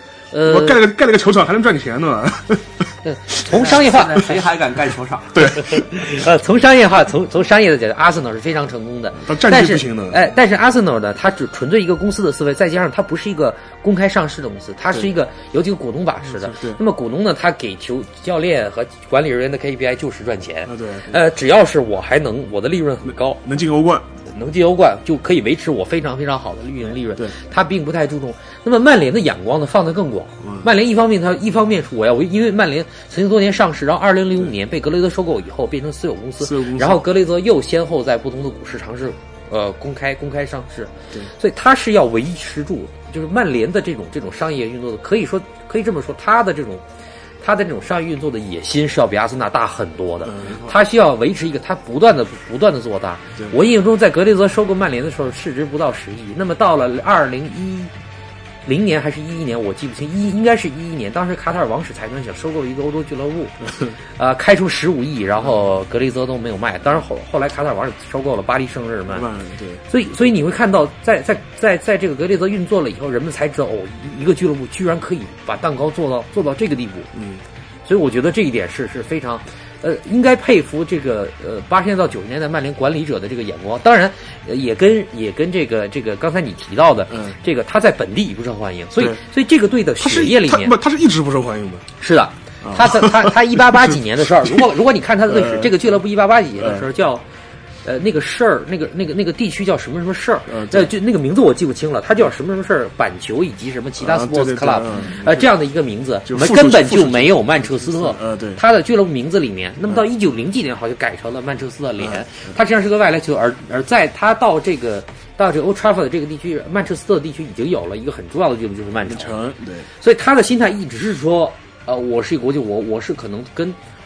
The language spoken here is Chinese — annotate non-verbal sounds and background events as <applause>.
呃，我盖了个盖了个球场还能赚钱呢。从商业化现在，谁还敢盖球场？呃，从商业化，从从商业的角度，阿森纳是非常成功的，但嗯战绩但是不行的哎，但是阿森纳呢，它只纯粹一个公司的思维，再加上它不是一个公开上市的公司，它是一个有几个股东把持的嗯对对。那么股东呢，他给球教练和管理人员的 KPI 就是赚钱啊，。对，呃，只要是我还能我的利润很高， <laughs> 能进欧冠，能进欧冠就可以维持我非常非常好的运营利润。对，他并不太注重。那么曼联的眼光呢，放得更广。嗯曼联一方面，它一方面是我要，因为曼联曾经多年上市，然后二零零五年被格雷泽收购以后变成私有公司，私有公司然后格雷泽又先后在不同的股市尝试，呃，公开公开上市。对，所以它是要维持住，就是曼联的这种这种商业运作的，可以说可以这么说，它的这种。它的这种商业运作的野心是要比阿森纳大很多嗯的，它需要维持一个，它不断的不断的做大。我印象中，在格雷泽收购曼联的时候，市值不到十亿，那么到了二零一零年还是一一年，我记不清，一应该是一一年。当时卡塔尔王室财团想收购一个欧洲俱乐部，呃，开出十五亿，然后格雷泽都没有卖。当然后后来卡塔尔王室收购了巴黎圣日耳曼，曼对所以所以你会看到，在在在在这个格雷泽运作了以后，人们才知道哦，一一个俱乐部居然可以把蛋糕做到做到这个地步。嗯，所以我觉得这一点是是非常，呃，应该佩服这个呃八十年代到九十年代曼联管理者的这个眼光。当然，呃也跟也跟这个这个刚才你提到的，嗯这个他在本地不受欢迎，所以对所以这个队的他是血液里他面不他是一直不受欢迎的，是的，嗯 <laughs> 嗯他在他他一八八几年的时候，如果如果你看他的历史，这个俱乐部一八八几年的时候叫呃，那个事儿，那个那个那个地区叫什么什么事儿，呃对呃，就那个名字我记不清了，它叫什么什么事儿，板球以及什么其他啊对 sports 对对 club，嗯呃，这样的一个名字，就我们附属根本附属就没有曼彻斯特，呃对嗯他的俱乐部名字里面，那么到一九零几年好像就改成了曼彻斯特联，他实际上是个外来球，而而在他到这个到这个 Old Trafford 这个地区，曼彻斯特地区已经有了一个很重要的俱乐部就是曼城，成对所以他的心态一直是说，呃，我是一个国际，我我是可能跟